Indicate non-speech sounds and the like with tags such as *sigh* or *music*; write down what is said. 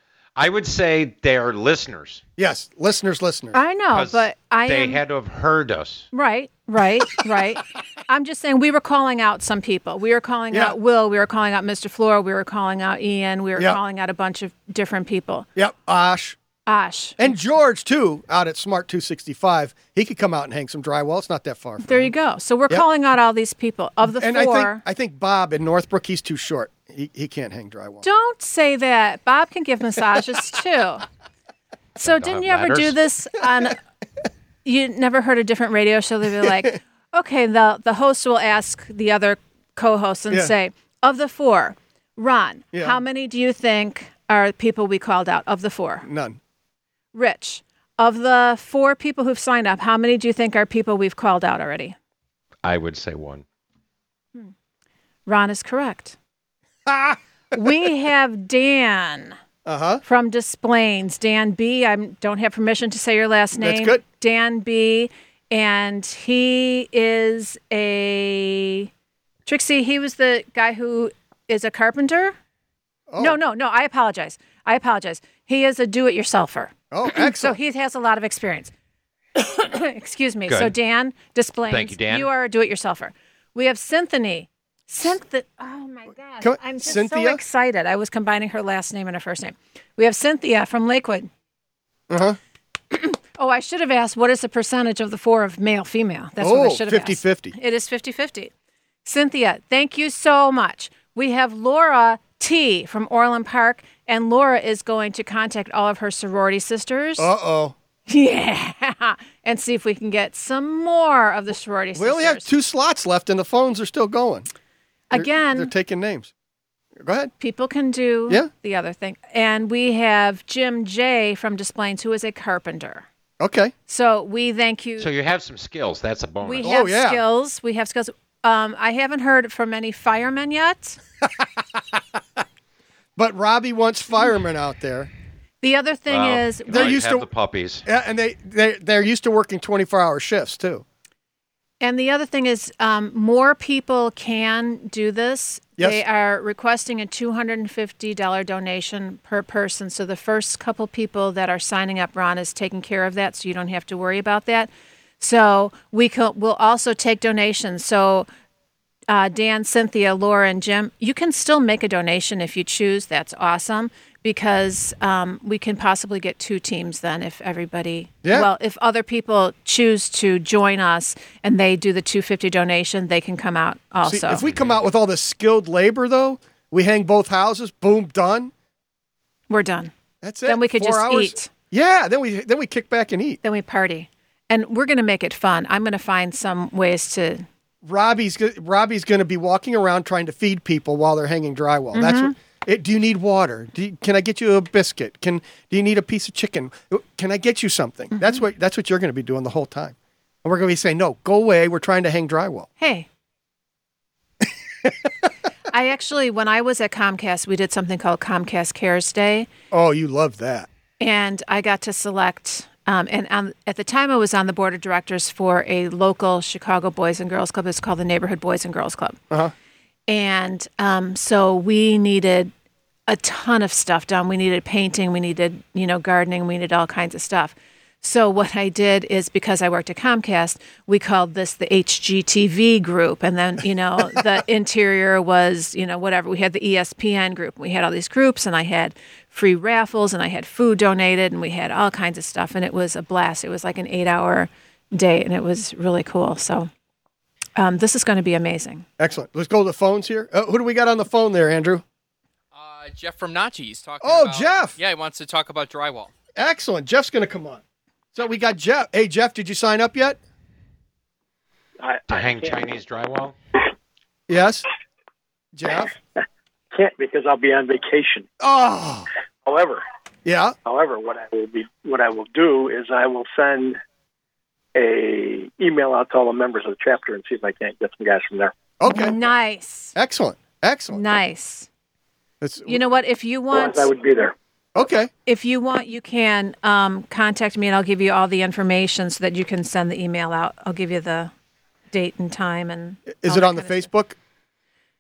I would say they are listeners. yes, listeners, listeners. I know, 'cause Oh, but I they am, had to have heard us. Right, *laughs* right, right. I'm just saying we were calling out some people. We were calling Yeah. out Will. We were calling out Mr. Flora. We were calling out Ian. We were Yeah. calling out a bunch of different people. yep. Osh Ash, and George too, out at Smart 265. He could come out and hang some drywall. It's not that far. From there you go. So we're Yeah. calling out all these people of the Mm-hmm. and I think four. I think Bob in Northbrook. He's too short. He, he can't hang drywall. Don't say that. Bob can *laughs* give massages too. So didn't you ever do ladders. this on? You never heard a different radio show? They'd be *laughs* like, okay, the the host will ask the other co-host and Yeah. say, of the four, Ron, Yeah. how many do you think are people we called out of the four? None. Rich, of the four people who've signed up, how many do you think are people we've called out already? I would say one. Ron *laughs* is correct. we have Dan. Uh huh. from Displains, Dan B. I don't have permission to say your last That's name. good. Dan B. And he is a Trixie. He was the guy who is a carpenter. Oh. No, no, no. I apologize. I apologize. He is a do-it-yourselfer, Oh, *clears throat* so excellent. he has a lot of experience. *coughs* Excuse me. Good. So Dan Displains, Thank you, Dan. You are a do-it-yourselfer. We have Synthony. Synth. Oh my gosh. Come- I'm just so Cynthia? excited. I was combining her last name and her first name. We have Cynthia from Lakewood. Uh huh. *coughs* Oh, I should have asked what is the percentage of the four of male female? That's what I Oh, should have 50-50. asked. It is 50 50. Cynthia, thank you so much. We have Laura T from Orland Park, and Laura is going to contact all of her sorority sisters. Uh oh. *laughs* Yeah. And see if we can get some more of the sorority We sisters. only have two slots left, and the phones are still going. They're- Again, they're taking names. Go ahead. People can do Yeah. the other thing. And we have Jim J from Des Plaines, who is a carpenter. Okay. So we thank you. So you have some skills. That's a bonus. we Oh, have yeah. skills. We have skills. Um, I haven't heard from any firemen yet. But Robbie wants firemen out there. The other thing Well, is, Uh, you They're might used have to- the puppies. Yeah, and they they they're used to working 24-hour shifts too. And the other thing is, um, more people can do this. Yes. They are requesting a $250 donation per person. So the first couple people that are signing up, Ron is taking care of that, so you don't have to worry about that. So we can, we'll also take donations. So uh, Dan, Cynthia, Laura, and Jim, you can still make a donation if you choose. That's awesome because um, we can possibly get two teams then if everybody. Yeah. Well, if other people choose to join us and they do the 250 donation, they can come out See, also. if we come out with all this skilled labor though, we hang both houses, boom, done. We're done. That's it. Then we could Four just hours. eat. Yeah, then we then we kick back and eat. Then we party. And we're going to make it fun. I'm going to find some ways to. Robbie's go- Robbie's going to be walking around trying to feed people while they're hanging drywall. That's Mm-hmm. what. It, do you need water? Do you, can I get you a biscuit? Can do you need a piece of chicken? Uh, Can I get you something? Mm-hmm. That's what that's what you're going to be doing the whole time. And we're going to be saying, "No, go away. We're trying to hang drywall." *laughs* Hey. I actually, when I was at Comcast, we did something called Comcast Cares Day. Oh, you love that. and I got to select. Um, and um, at the time, I was on the board of directors for a local Chicago Boys and Girls Club. It's called the Neighborhood Boys and Girls Club. Uh-huh. And um, so we needed a ton of stuff done. We needed painting. We needed you know gardening. We needed all kinds of stuff. So what I did is because I worked at Comcast, we called this the HGTV group, and then you know the interior was you know whatever. We had the E ESPN group. We had all these groups, and I had free raffles, and I had food donated, and we had all kinds of stuff, and it was a blast. It was like an eight-hour day, and it was really cool. So um, this is going to be amazing. Excellent. Let's go to the phones here. Uh, who do we got on the phone there, Andrew? Uh, Jeff from Nachi. He's talking. Oh, about- Jeff! Yeah, he wants to talk about drywall. Excellent. Jeff's going to come on. So we got Jeff. Hey, Jeff, did you sign up yet? I, To I hang can't, Chinese drywall? Yes. Jeff. can't because I'll be on vacation. Oh, However, yeah. however, what I will be, what I will do is I will send a email out to all the members of the chapter and see if I can't get some guys from there. Okay. Nice, Excellent. Excellent. nice. That's- You know what? If you want, Otherwise, I would be there. okay. if you want, you can um, contact me, and I'll give you all the information so that you can send the email out. I'll give you the date and time, and Is all it that on the kinda stuff. Facebook?